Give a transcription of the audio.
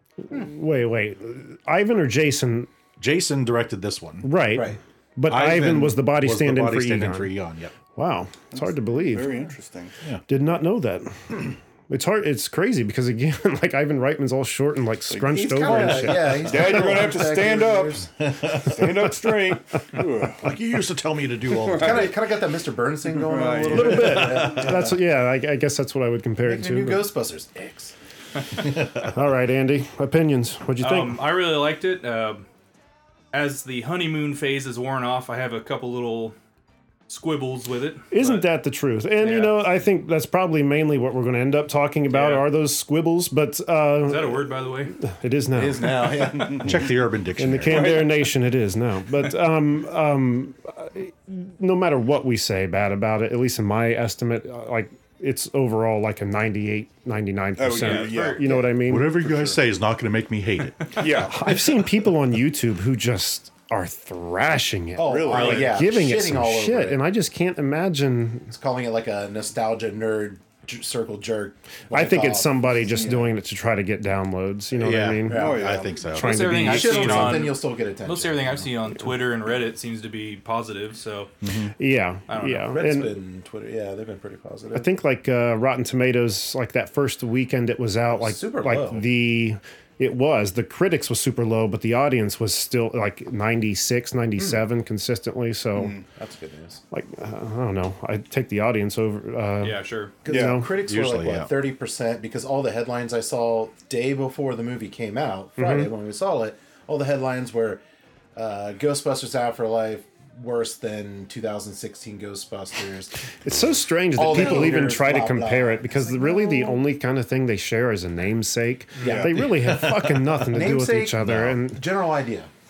wait, wait, Ivan or Jason? Jason directed this one. Right. Right. But Ivan, was the body was stand in body for stand-in Egon. for E. Egon. Yep. Wow, it's hard to believe. very interesting. Did not know that. It's hard. It's crazy because again, like Ivan Reitman's all short and like scrunched over and shit. yeah, he's Dad, you're gonna have to contact stand up. years. Stand up straight. Ugh. Like you used to tell me to do all the time. Kind of, kind of got that Mr. Burns thing going on a Right. little, bit. That's yeah. I, I guess that's what I would compare it Making a to. new Ghostbusters X. but- all right, Andy. Opinions? What'd you think? Um, I really liked it. Uh, as the honeymoon phase is worn off, I have a couple little squibbles with it. Isn't but- that the truth? And you Yeah. know, I think that's probably mainly what we're going to end up talking about Yeah. are those squibbles. But uh, Is that a word, by the way? it is now Is now, yeah. Check the Urban Mm-hmm. in Dictionary. the Canberra Nation. It is now. But um, um, I- no matter what we say bad about it, at least in my estimate, uh, like it's overall like a 98, 99 Oh, percent. yeah, You know what I mean? Whatever you guys say is not going to make me hate it. yeah, yeah. I've seen people on YouTube who just are thrashing it. Oh, Really? uh, Really? yeah. Giving shitting it some all over shit, it. and I just can't imagine. It's calling it like a nostalgia nerd j- circle jerk. I Like, think uh, it's somebody just doing it to try to get downloads. You know yeah, what I mean? Oh, yeah. I think so. Trying Most to everything be I've Shit on seen something, on you'll still get attention. most everything I've seen on Twitter and Reddit seems to be positive. So Uh-huh. Yeah, yeah. Reddit's and been Twitter. Yeah, they've been pretty positive. I think like uh, Rotten Tomatoes, like that first weekend it was out, like Super like low. the it was the critics was super low, but the audience was still like 96, Hmm. 97 consistently. So that's good news. like uh, I don't know, I take the audience over. Uh, yeah, sure. Yeah, yeah, critics usually, were yeah. like thirty percent because all the headlines I saw day before the movie came out Mm-hmm. Friday when we saw it, all the headlines were uh, "Ghostbusters Afterlife worse than 2016 Ghostbusters." It's so strange that All the people even haters, try to blah, blah. compare it because really the only kind of thing they share is a namesake. Yeah. They really have fucking nothing to do with each other. no. And general idea.